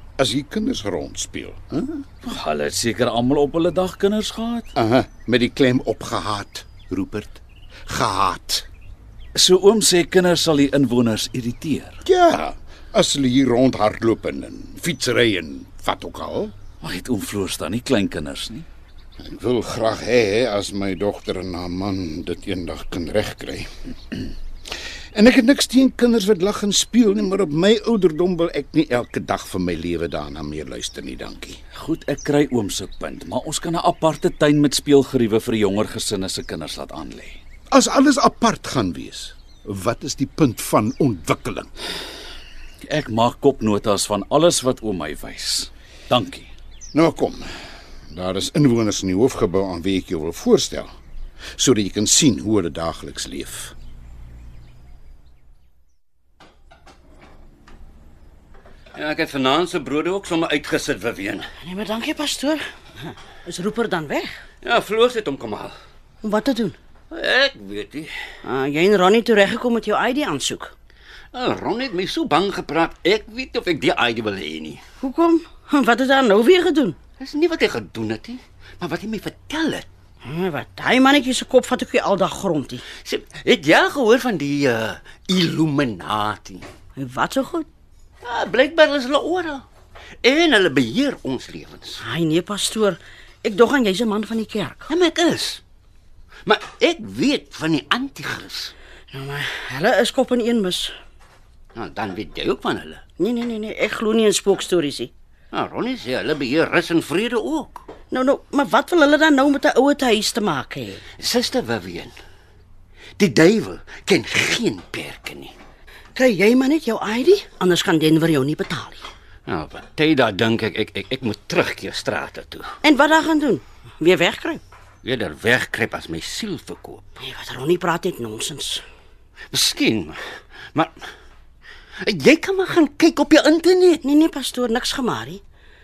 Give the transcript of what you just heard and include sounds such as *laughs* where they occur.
as hier kinders rondspeel? Hæ? Huh? Hulle het seker almal op hulle dag kinders gehad. Aha, met die klem op gehaat, Rupert. Gehaat. So oom sê kinders sal die inwoners irriteer. Ja, as hulle hier rondhardloop en, en fietsry en wat ook al. Maar het oom Floors dan nie klein kinders nie? Ek wil graag hê as my dogter en haar man dit eendag kan regkry. En ek het niks teen kinders wat lag en speel nie, maar op my ouderdom wil ek nie elke dag van my lewe daarna meer luister nie, dankie. Goed, ek kry oom se punt, maar ons kan 'n aparte tuin met speelgeriewe vir jonger gesinne se kinders laat aanlê. As alles apart gaan wees, wat is die punt van ontwikkeling? Ek maak kopnotas van alles wat oom my wys. Dankie. Nou kom. Daar is inwoners in die hoofgebou aan wie ek jou wil voorstel, sodat jy kan sien hoe hulle daagliks leef. Ja, ek het vanaand se brode ook sommer uitgesit vir ween. Nee, maar dankie pastoor. Is roeper dan weg? Ja, Floos het hom kom haal. Om wat te doen? Ek weet nie. Ah, jy en Ronnie toe reggekom met jou ID aansoek. Ah, Ron het my so bang gepraat. Ek weet nie of ek die ID wil hê nie. Hoekom? *laughs* Wat het daar nou weer gedoen? Dis nie wat hy gedoen het nie, maar wat hy my vertel het. Hm, wat daai mannetjie se kop vat ek hier al dag grond hier. Sê, het jy al gehoor van die uh, Illuminati? En Wat so goed? Ja, blykbaar is hulle oral. En hulle beheer ons lewens. Ai nee pastoor, ek dog aan jy's 'n man van die kerk. En ek is. Maar ek weet van die anti-kris. Nou maar, hulle is kop in een mis. Nou, dan weet jy ook van hulle. Nee nee nee nee, ek glo nie in spookstories nie. Nou, Ronnie sê hulle beheer rus en vrede ook. Nou nou, maar wat wil hulle dan nou met 'n ouer huis te maak hê? Suster Vivian. Die duiwel ken geen perke nie. Kry jy maar net jou ID, anders kan Denver jou nie betaal nie. Nou, party daar dink ek ek ek, ek moet terugkeer strate toe. En wat dan gaan doen? Weer wegkruip? Eerder wegkruip as my siel verkoop. Nee, wat Ronnie praat net nonsens. Miskien, maar jy kan maar gaan kyk op die internet. Nee nee pastoor, niks gemaak nie.